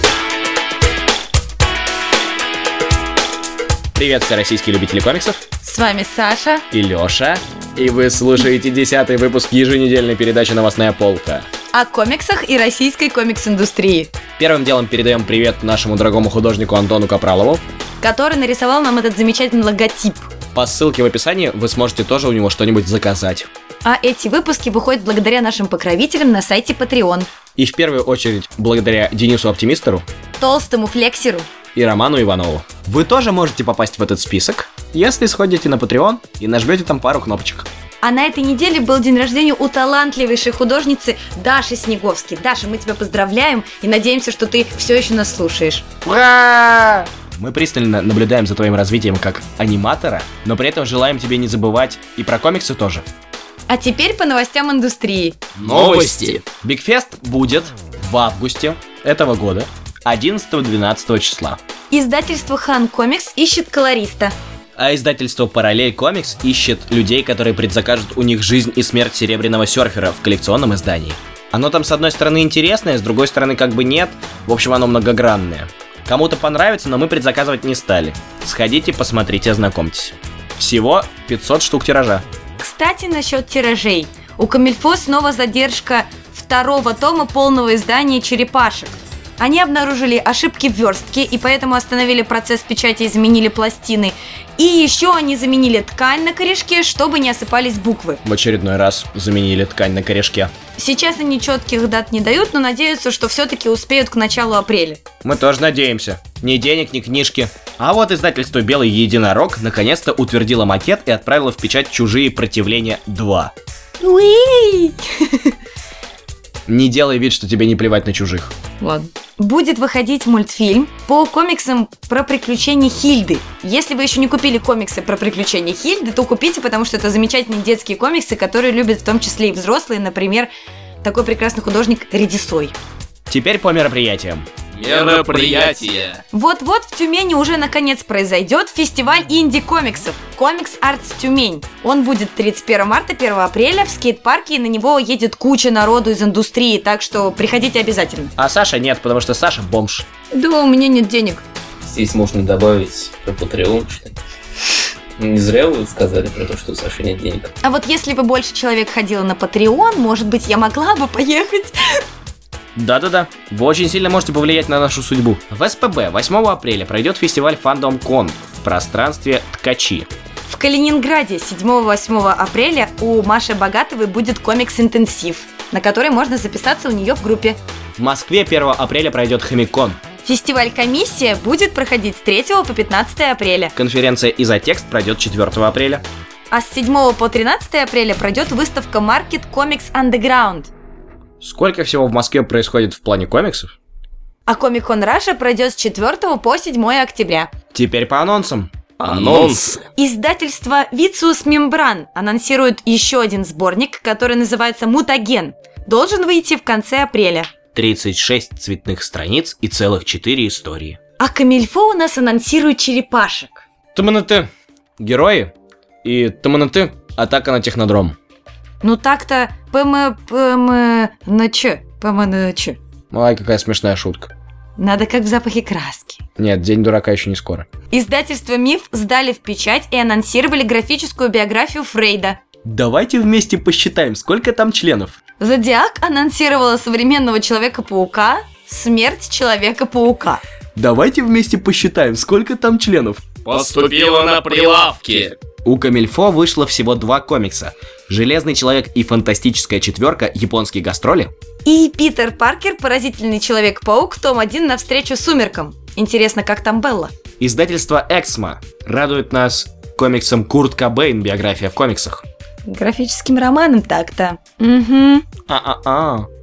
Привет, все российские любители комиксов С вами Саша. и Лёша. И вы слушаете десятый выпуск еженедельной передачи «Новостная полка». О комиксах и российской комикс-индустрии, Первым делом передаем привет нашему дорогому художнику Антону Капралову. который нарисовал нам этот замечательный логотип. По ссылке в описании вы сможете тоже у него что-нибудь заказать. А эти выпуски выходят благодаря нашим покровителям на сайте Patreon. И в первую очередь благодаря Денису Оптимистеру Толстому флексеру. и Роману Иванову. Вы тоже можете попасть в этот список, если сходите на Patreon и нажмете там пару кнопочек. А на этой неделе был день рождения у талантливейшей художницы Даши Снеговски. Даша, мы тебя поздравляем и надеемся, что ты все еще нас слушаешь. Ура! Мы пристально наблюдаем за твоим развитием как аниматора, но при этом желаем тебе не забывать и про комиксы тоже. А теперь по новостям индустрии. Новости. Бигфест будет в августе этого года, 11-12 числа. Издательство Хан Комикс ищет колориста. А издательство «Параллель Комикс» ищет людей, которые предзакажут у них жизнь и смерть серебряного серфера в коллекционном издании. Оно там, с одной стороны, интересное, с другой стороны, как бы нет. В общем, оно многогранное. Кому-то понравится, но мы предзаказывать не стали. Сходите, посмотрите, ознакомьтесь. Всего 500 штук тиража. Кстати, насчет тиражей. У Камильфо снова задержка второго тома полного издания «Черепашек». Они обнаружили ошибки в верстке и поэтому остановили процесс печати и заменили пластины. И еще они заменили ткань на корешке, чтобы не осыпались буквы. В очередной раз заменили ткань на корешке. Сейчас они четких дат не дают, но надеются, что все-таки успеют к началу апреля. Мы тоже надеемся. Ни денег, ни книжки. А вот издательство «Белый единорог» наконец-то утвердило макет и отправило в печать «Чужие противления 2». Уи! Не делай вид, что тебе не плевать на чужих. Ладно. Будет выходить мультфильм по комиксам про приключения Хильды. Если вы еще не купили комиксы про приключения Хильды, то купите, потому что это замечательные детские комиксы, которые любят в том числе и взрослые, например, такой прекрасный художник Редисой. Теперь по мероприятиям. Мероприятие. Вот-вот в Тюмени уже наконец произойдет фестиваль инди-комиксов «Комикс Артс Тюмень». Он будет 31 марта, 1 апреля в скейт-парке, и на него едет куча народу из индустрии, так что приходите обязательно. А Саша нет, потому что Саша бомж. Да, у меня нет денег. Здесь можно добавить про Patreon что-нибудь. Не зря вы сказали про то, что у Саши нет денег. А вот если бы больше человек ходило на Patreon, может быть, я могла бы поехать. Да-да-да, вы очень сильно можете повлиять на нашу судьбу. В СПБ 8 апреля пройдет фестиваль Фандом Кон в пространстве Ткачи. В Калининграде 7-8 апреля у Маши Богатовой будет комикс-интенсив, на который можно записаться у нее в группе. В Москве 1 апреля пройдет Хомикон. Фестиваль «Комиссия» будет проходить с 3 по 15 апреля, Конференция «Изотекст» пройдет 4 апреля. а с 7 по 13 апреля пройдет выставка «Маркет Комикс Underground». Сколько всего в Москве происходит в плане комиксов? А Комикон Раша пройдет с 4 по 7 октября. Теперь по анонсам. Анонс. Издательство «Вициус Мембран» анонсирует еще один сборник, который называется «Мутаген». Должен выйти в конце апреля. 36 цветных страниц и целых 4 истории. А Камильфо у нас анонсирует черепашек. ТМНТ. Герои и ТМНТ. Атака на технодром. Ну так-то ПМ... ПМ... На че? ПМНЧ. Ай, какая смешная шутка. Надо как в запахе краски. Нет, День дурака еще не скоро. Издательство «Миф» сдали в печать и анонсировали графическую биографию Фрейда. Давайте вместе посчитаем, сколько там членов. Зодиак анонсировала современного Человека-паука, смерть Человека-паука. Давайте вместе посчитаем, сколько там членов. Поступило на прилавки. У Камильфо вышло всего два комикса. «Железный человек» и «Фантастическая четверка. Японские гастроли». И Питер Паркер, поразительный Человек-паук, том 1 навстречу сумеркам. Интересно, как там Белла? Издательство «Эксмо» радует нас комиксом Курт Кобейн «Биография в комиксах». Графическим романом так-то. Угу. А-а-а.